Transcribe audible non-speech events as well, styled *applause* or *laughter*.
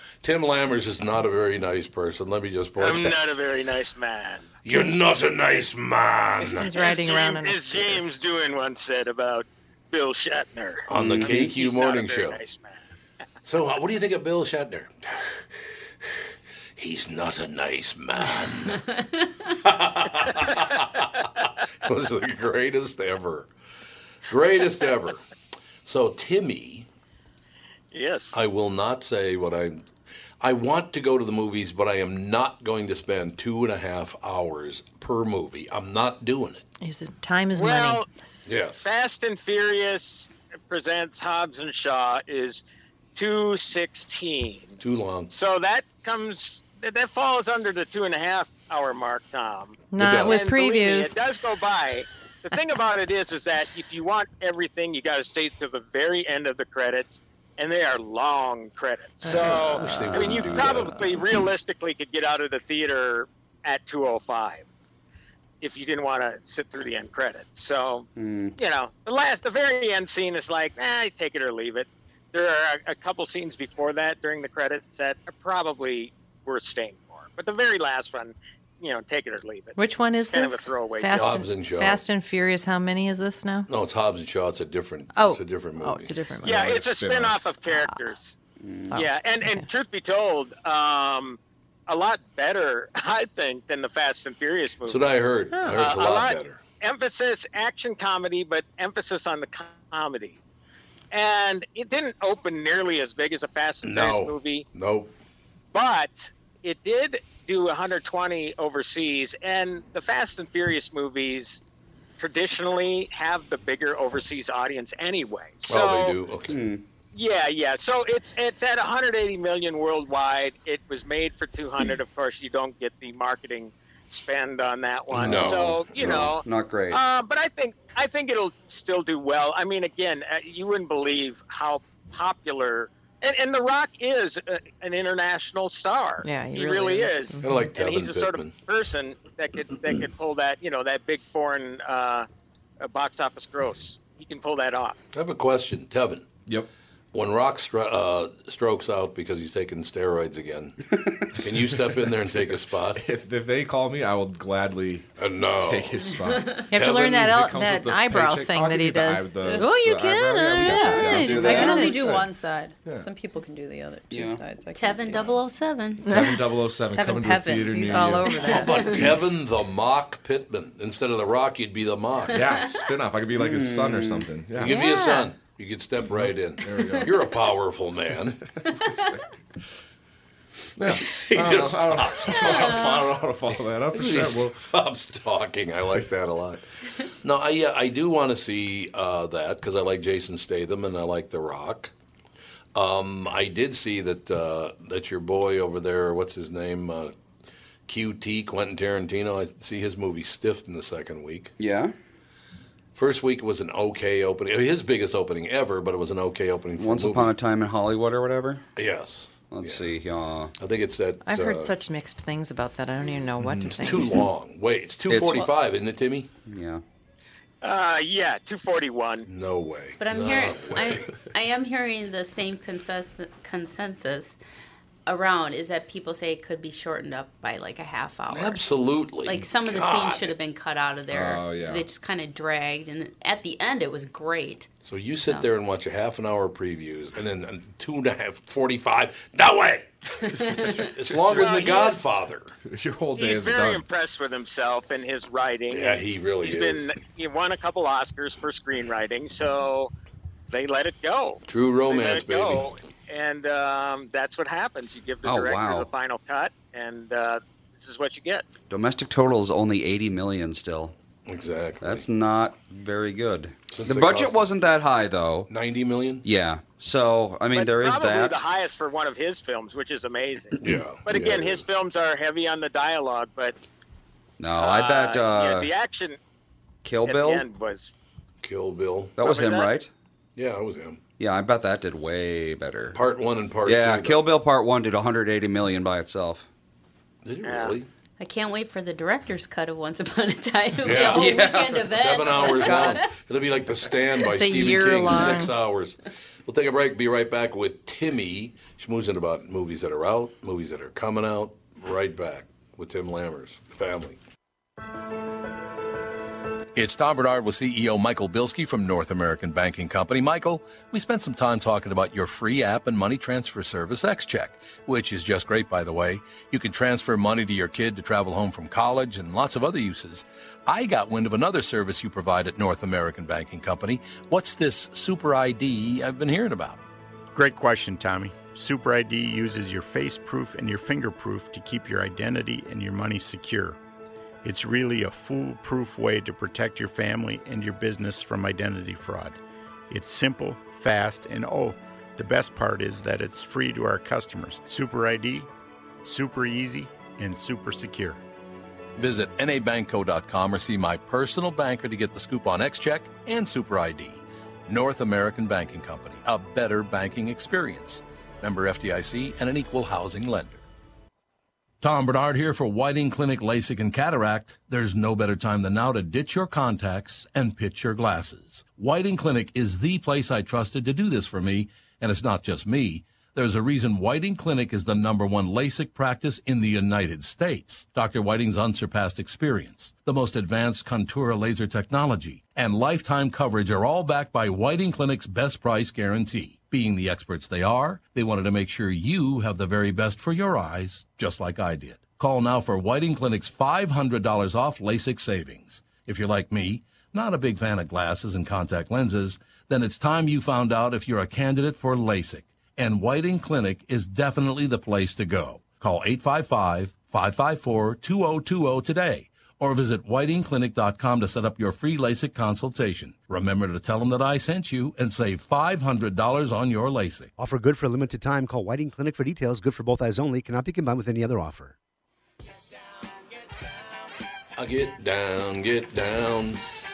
Tim Lammers is not a very nice person. Let me just point I'm that. not a very nice man. You're not a nice man. He's riding as around James, on a as James Doohan once said about Bill Shatner. On the KQ He's not a Morning very Show. nice man. Mm-hmm. So, uh, what do you think of Bill Shatner? He's not a nice man. *laughs* *laughs* it was the greatest ever. Greatest ever. So, Timmy. Yes. I will not say what I. I want to go to the movies, but I am not going to spend two and a half hours per movie. I'm not doing it. He said, "Time is money." well, Yes. Fast and Furious presents Hobbs and Shaw is 216. Too long. So that comes, that that falls under the two and a half hour mark, Tom. Not Adele. with And believe me, previews. it does go by. The thing about it is, is that if you want everything, you got to stay to the very end of the credits, and they are long credits. So I wish they I mean, wouldn't you do that. probably realistically could get out of the theater at 2:05 if you didn't want to sit through the end credits. So Mm. you know, the last, the very end scene is like, eh, take it or leave it. There are a, a couple scenes before that during the credits that are probably worth staying for, but the very last one, you know, take it or leave it. Which one is kind of a this? throwaway Fast joke. Hobbs and Shaw. Fast and Furious. How many is this now? No, it's Hobbs and Shaw. It's a different. Oh. It's a different movie. Oh, it's a different Ah. one. Yeah, like it's a a spin spin-off. off of characters. Oh, yeah, and, okay. and truth be told, um, a lot better, *laughs* I think, than the Fast and Furious movie. That's what I heard. I heard it's a Uh, lot, better. Emphasis action comedy, but emphasis on the comedy. And it didn't open nearly as big as a Fast and No. Furious movie, Nope. but it did do 120 overseas. And the Fast and Furious movies traditionally have the bigger overseas audience anyway. So Hmm, Oh, they do. Okay. Yeah, yeah. So it's it's at 180 million worldwide. It was made for 200. Of course, you don't get the marketing spend on that one. No, so you know, Not great. Uh, but I think I think it'll still do well. I mean, again, uh, you wouldn't believe how popular. And, and The Rock is a, an international star. Yeah, he really, really is. is. I like And he's Tevin the sort Pittman. of person that could that could pull that you know that big foreign uh, uh, box office gross. He can pull that off. I have a question, Tevin. Yep. When Rock stro- uh, strokes out because he's taking steroids *laughs* again, can you step in there and take his spot? If, if they call me, I will gladly Uh, no. take his spot. *laughs* You have to Kevin, learn that If it out, comes with that the eyebrow paycheck, thing I'll that give he you the eye- does. the- oh, you the can. eyebrow. Yeah, we got that All down. right. Do Just that. I like can only it. do one side. Yeah. Some people can do the other two Yeah. sides. I can't Tevin do that. *laughs* 007. Tevin 007 Tevin coming to a theater Pevin. He's near all you. over *laughs* How that. about Tevin the Mock Pittman? Instead of the Rock, you'd be the Mock. Yeah, spin-off. I could be like his son or something. Yeah. Mm-hmm. You'd be a Hmm. Yeah. son. You could step right in. we go. You're a powerful *laughs* man. *laughs* I don't know. *laughs* I don't know how to follow that up. For She sure. Well, *laughs* stops talking. I like that a lot. No, I yeah, I do want to see uh, that because I like Jason Statham and I like The Rock. Um, I did see that uh, that your boy over there, what's his name, uh, QT Quentin Tarantino. I see his movie Stiffed in the second week. yeah. First week was an okay opening, uh, his biggest opening ever, but it was an okay opening. For Once a movie. upon a time in Hollywood or whatever. yes. Let's Yeah. see. uh, Yeah. I think it's that. I've heard uh, such mixed things about that. I don't even know what to think. Too long. Wait, it's two forty-five, isn't it, Timmy? Yeah. Uh, yeah, 241. No way. But I'm no hearing, I, way. *laughs* I am hearing the same consensus, consensus around is that people say it could be shortened up by like a half hour. Absolutely. Like some of the God. scenes should have been cut out of there. Oh, yeah. They just kind of dragged, and at the end it was great. So you sit there and watch a half an hour previews, and then uh, two and a half, 45. No way. it's longer than The Godfather. your whole day He's is a very dog. impressed with himself and his writing. Yeah, he really He's is. been he won a couple Oscars for screenwriting, so they let it go. True They let romance, it baby. go, and um, that's what happens. You give the Oh, director wow. the final cut, and uh, this is what you get. Domestic total is only 80 million still. Exactly. That's not very good. Since the they budget cost- wasn't that high though. 90 million? Yeah. So I mean, But there is probably that. the highest for one of his films, which is *laughs* amazing. Yeah. But Yeah, again, it his is. films are heavy on the dialogue, but no, I uh, bet yeah, uh, the action Kill at Bill. the end was Kill Bill. that was Probably him, that. right? Yeah, that was him. Yeah, I bet that did way better. Part one and part yeah, two. though. Kill Bill Part One did 180 million by itself. Did it Yeah. really? I can't wait for the director's cut of Once Upon a Time. *laughs* Yeah. the whole Yeah. weekend of it. Seven hours long. It'll be like The Stand by It's a Stephen year King, long. six hours. We'll take a break, be right back with Timmy schmoozing about movies that are out, movies that are coming out. Right back with Tim Lammers, the family. It's Tom Bernard with CEO Michael Bilski from North American Banking Company. Michael, we spent some time talking about your free app and money transfer service, XCheck, which is just great, by the way. You can transfer money to your kid to travel home from college and lots of other uses. I got wind of another service you provide at North American Banking Company. What's this Super ID I've been hearing about? Great question, Tommy. Super ID uses your face proof and your finger proof to keep your identity and your money secure. It's really a foolproof way to protect your family and your business from identity fraud. It's simple, fast, and oh, the best part is that it's free to our customers. Super ID, super easy, and super secure. Visit nabankco.com or see my personal banker to get the scoop on XCheck and Super ID. North American Banking Company, a better banking experience. Member FDIC and an equal housing lender. Tom Bernard here for Whiting Clinic LASIK and Cataract. There's no better time than now to ditch your contacts and pitch your glasses. Whiting Clinic is the place I trusted to do this for me, and it's not just me. There's a reason Whiting Clinic is the number one LASIK practice in the United States. Dr. Whiting's unsurpassed experience, the most advanced Contura laser technology, and lifetime coverage are all backed by Whiting Clinic's best price guarantee. Being the experts they are, they wanted to make sure you have the very best for your eyes, just like I did. Call now for Whiting Clinic's $500 off LASIK savings. If you're like me, not a big fan of glasses and contact lenses, then it's time you found out if you're a candidate for LASIK. And Whiting Clinic is definitely the place to go. Call 855 554 2020 today or visit whitingclinic.com to set up your free LASIK consultation. Remember to tell them that I sent you and save $500 on your LASIK. Offer good for a limited time. Call Whiting Clinic for details. Good for both eyes only. Cannot be combined with any other offer. I get down, get down.